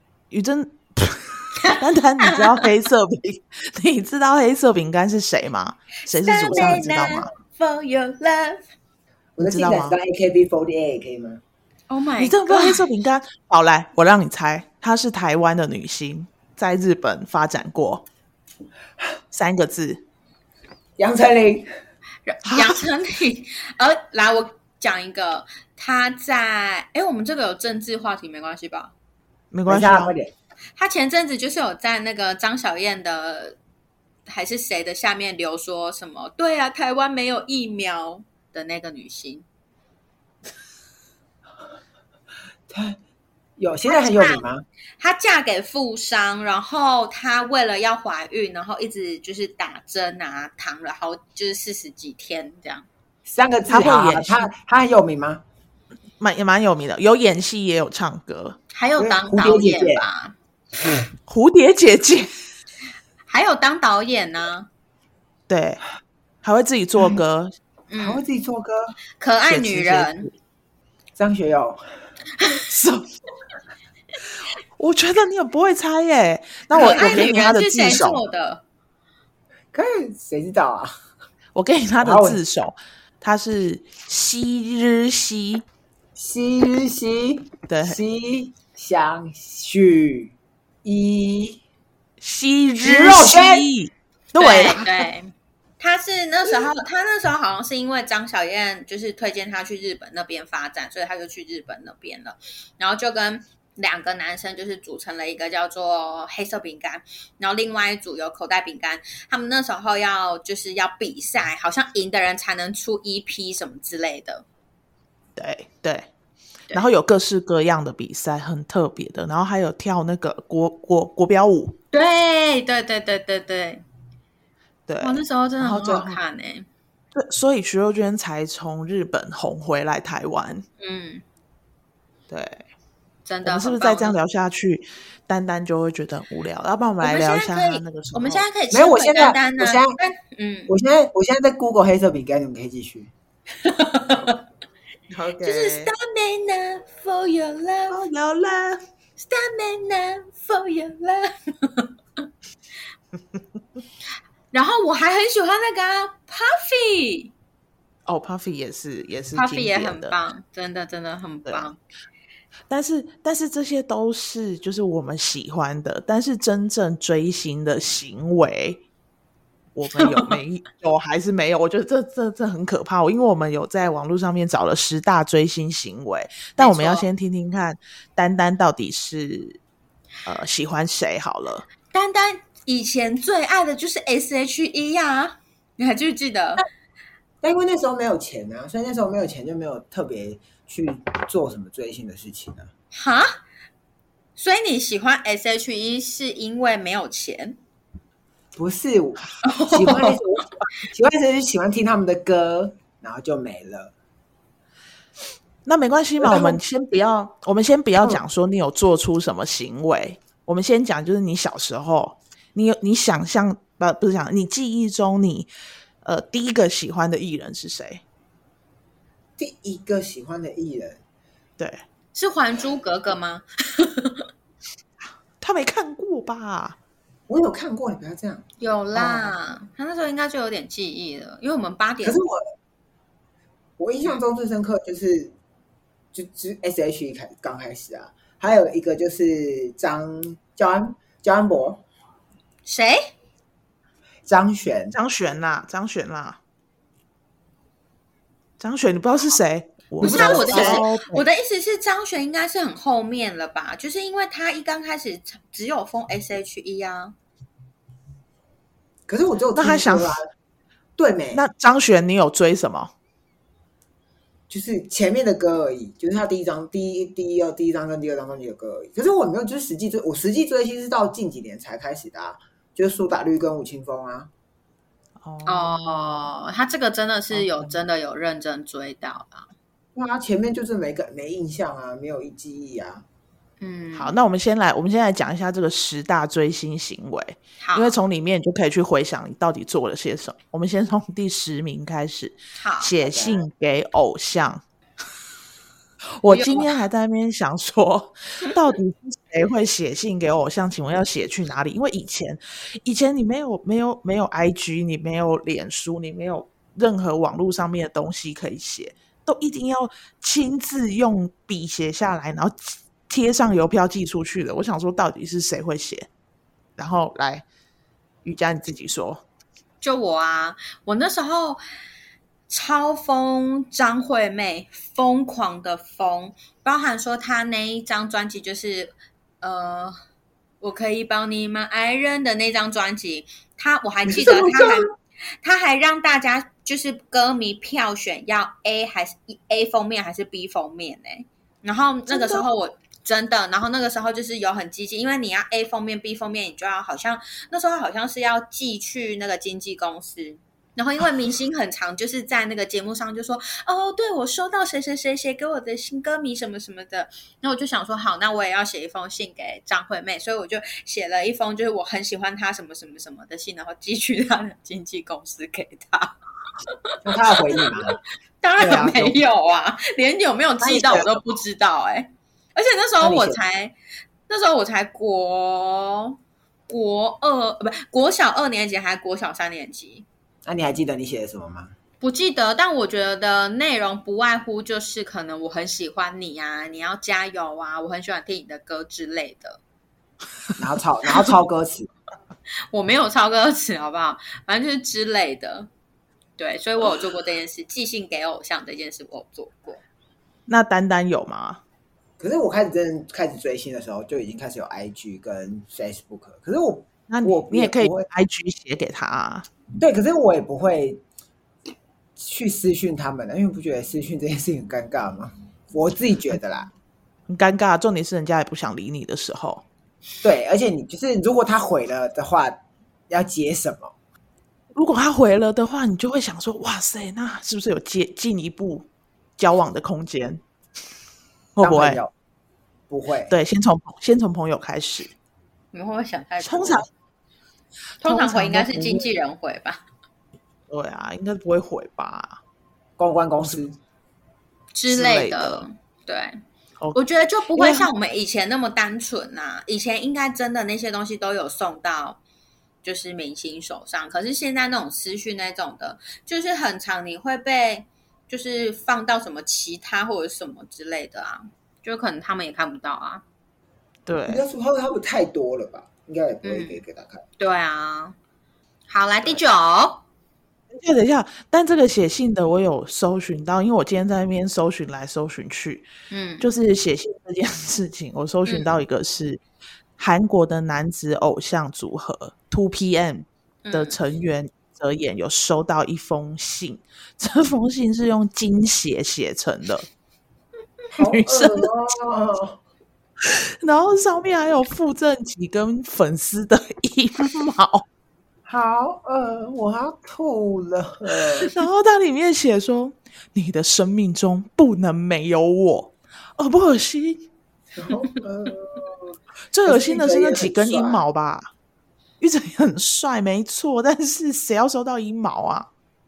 于真。 丹丹，你知道黑色饼？ 你知道黑色饼干是谁吗？谁是主唱？你知道吗？ ？For your love, 我在听的是 AKB48，可以吗？ oh my！你真的不知道黑色饼干？好，来，我让你猜，她是台湾的女星，在日本发展过，三个字。杨丞琳，啊 God 杨丞琳，呃，来我讲一个，他在哎，我们这个有政治话题没关系吧？没等关一系下，啊，快点，他前阵子就是有在那个张小燕的还是谁的下面留说什么？对啊，台湾没有疫苗的那个女星，他有现在很有名吗？她嫁给富商，然后她为了要怀孕，然后一直就是打针啊，躺了好就是四十几天这样。三个字，他会好好演戏他他很有名吗？蛮也蛮有名的，有演戏也有唱歌。还有当蝴蝶导姐演姐吧，蝴蝶姐姐，还有当导演呢、对，还会自己 做歌。还会嗯，自己做歌？可爱写女词人，张学友，什么我觉得你很不会猜耶。那可我我爱给女你他人的是自谁首，做 的？可是谁知道啊？我给你他的哇我自首，他是昔日夕，西日西对西相许一，昔徐日若夕，对啦对。他是那时候，他那时候好像是因为张小燕就是推荐他去日本那边发展，所以他就去日本那边了。然后就跟两个男生就是组成了一个叫做黑色饼干，然后另外一组有口袋饼干。他们那时候要就是要比赛，好像赢的人才能出 EP 什么之类的。对对，对然后有各式各样的比赛，很特别的，然后还有跳那个国国国标舞，对对对对对对，对，哇，哦那时候真的然后很最好后看欸呢、对所以徐若瑄才从日本红回来台湾。嗯，对，真我的。们是不很是棒再这样的？聊下去，丹丹就会觉得很无聊？要不然我我们来们聊一现下在可她以那个时候。我们现在可以没有我现在单单呢、我现在啊但嗯，我现在我现在在 Google 黑色饼干，你们可以继续。在就是 Starman now for your love, 好聊啦。 Starman now for your love 。 然后我还很喜欢那个、啊、Puffy。哦，Puffy 也是也是 Puffy 经也典很的，棒，真的真的很对棒。但是但是这些都是就是我们喜欢的，但是真正追星的行为，我们有没有还是没有？我觉得这这这很可怕哦，因为我们有在网络上面找了十大追星行为，但我们要错先听听看丹丹到底是呃喜欢谁好了。丹丹以前最爱的就是 S.H.E 呀、啊，你还记不记得？但因为那时候没有钱啊，所以那时候没有钱就没有特别去做什么追星的事情啊。哈，所以你喜欢 S.H.E 是因为没有钱？不是我喜欢那首， 喜欢谁就喜欢听他们的歌，然后就没了。那没关系嘛，对我们但先不要，我们先不要嗯讲说你有做出什么行为，我们先讲就是你小时候，你有你想象不不是想你记忆中你呃第一个喜欢的艺人是谁？第一个喜欢的艺人，对是《还珠格格》吗？他没看过吧？我有看过，你不要这样。有啦，哦他那时候应该就有点记忆了，因为我们八点可是我，我印象中最深刻就是，就就 S H E 开刚开始啊，还有一个就是张焦安焦安博谁？张悬，张悬啦，张悬啦，张悬，你不知道是谁？我不是啊我的意思超我的意思是，张悬应该是很后面了吧？就是因为他一刚开始只有封 S.H.E 啊，可是我只有那他听歌啊，对没？那张悬，你有追什么？就是前面的歌而已，就是他第一张、第一、第一二、第一张跟第二张专辑的歌而已。可是我没有，就是实际追，我实际追星是到近几年才开始的、啊，就是苏打绿跟吴青峰啊。哦，哦，他这个真的是有真的有认真追到啊啦。那他啊前面就是没个没印象啊，没有记忆啊。嗯，好，那我们先来，我们先来讲一下这个十大追星行为。好，因为从里面你就可以去回想你到底做了些什么。我们先从第十名开始，好写信给偶像。我今天还在那边想说， 到底是谁会写信给偶像？请问要写去哪里？因为以前，以前你没有没有没有 IG，你没有脸书，你没有任何网络上面的东西可以写，都一定要亲自用笔写下来，然后贴上邮票寄出去的。我想说，到底是谁会写？然后来，瑜伽你自己说，就我啊，我那时候超疯张惠妹，疯狂的疯，包含说她那一张专辑就是呃，我可以帮你吗，爱人的那张专辑，她我还记得你她是怎么还她还让大家就是歌迷票选要 A 还是 A 封面还是 B 封面呢、然后那个时候我真的，然后那个时候就是有很激进，因为你要 A 封面、B 封面，你就要好像那时候好像是要寄去那个经纪公司。然后，因为明星很常就是在那个节目上就说，哦，对我收到谁谁谁谁给我的新歌迷什么什么的，那我就想说，好，那我也要写一封信给张惠妹，所以我就写了一封就是我很喜欢她什么什么什么的信，然后寄去她的经纪公司给她。那他要回你吗？ 当对啊然没有啊，连有没有寄到我都不知道哎、而且那时候那你我写才，那时候我才国国二，呃不国小二年级还国小三年级，那啊你还记得你写的什么吗？不记得。但我觉得内容不外乎就是可能我很喜欢你啊，你要加油啊，我很喜欢听你的歌之类的。 然后抄，然后抄歌词，我没有抄歌词，好不好？反正就是之类的。对，所以我有做过这件事，寄信给偶像这件事我有做过。那丹丹有吗？ 可是我开始真的开始追星的时候，就已经开始有 IG 跟 Facebook 了。可是我那你我你也可以不会 IG 写给他、啊。对，可是我也不会去私讯他们的，因为我不觉得私讯这件事情很尴尬吗？我自己觉得啦。很尴尬，重点是人家也不想理你的时候。对，而且你就是如果他毁了的话，要接什么？如果他回了的话，你就会想说：哇塞，那是不是有接进一步交往的空间？会当不朋会？友？不会。对，先从先从朋友开始。你们会不会想太多？通常通常通常回应该都是不经会纪人回吧对啊，应该不会回吧？公关公司之之类类的的。对，哦我觉得就不因为会他像我们以前那么单纯呐、啊以前应该真的那些东西都有送到就是明星手上，可是现在那种私讯那种的，就是很长，你会被就是放到什么其他或者什么之类的啊，就可能他们也看不到啊。应对，该说他们他们太多了吧？应该也不会给给他看。对啊，好，来第九，等一下，但这个写信的我有搜寻到，因为我今天在那边搜寻来搜寻去，嗯，就是写信这件事情，我搜寻到一个是韩国的男子偶像组合 Two PM 的嗯成员泽演有收到一封信，这封信是用金写写成的，好女生恶哦，然后上面还有附赠几根粉丝的 衣毛，好恶，我要吐了。 然后它里面写说：“你的生命中不能没有我。”恶不恶心？好恶最恶心的是那几根可是玉泽也阴很帅毛吧。玉泽也很帅，没错，但是谁要收到阴毛啊？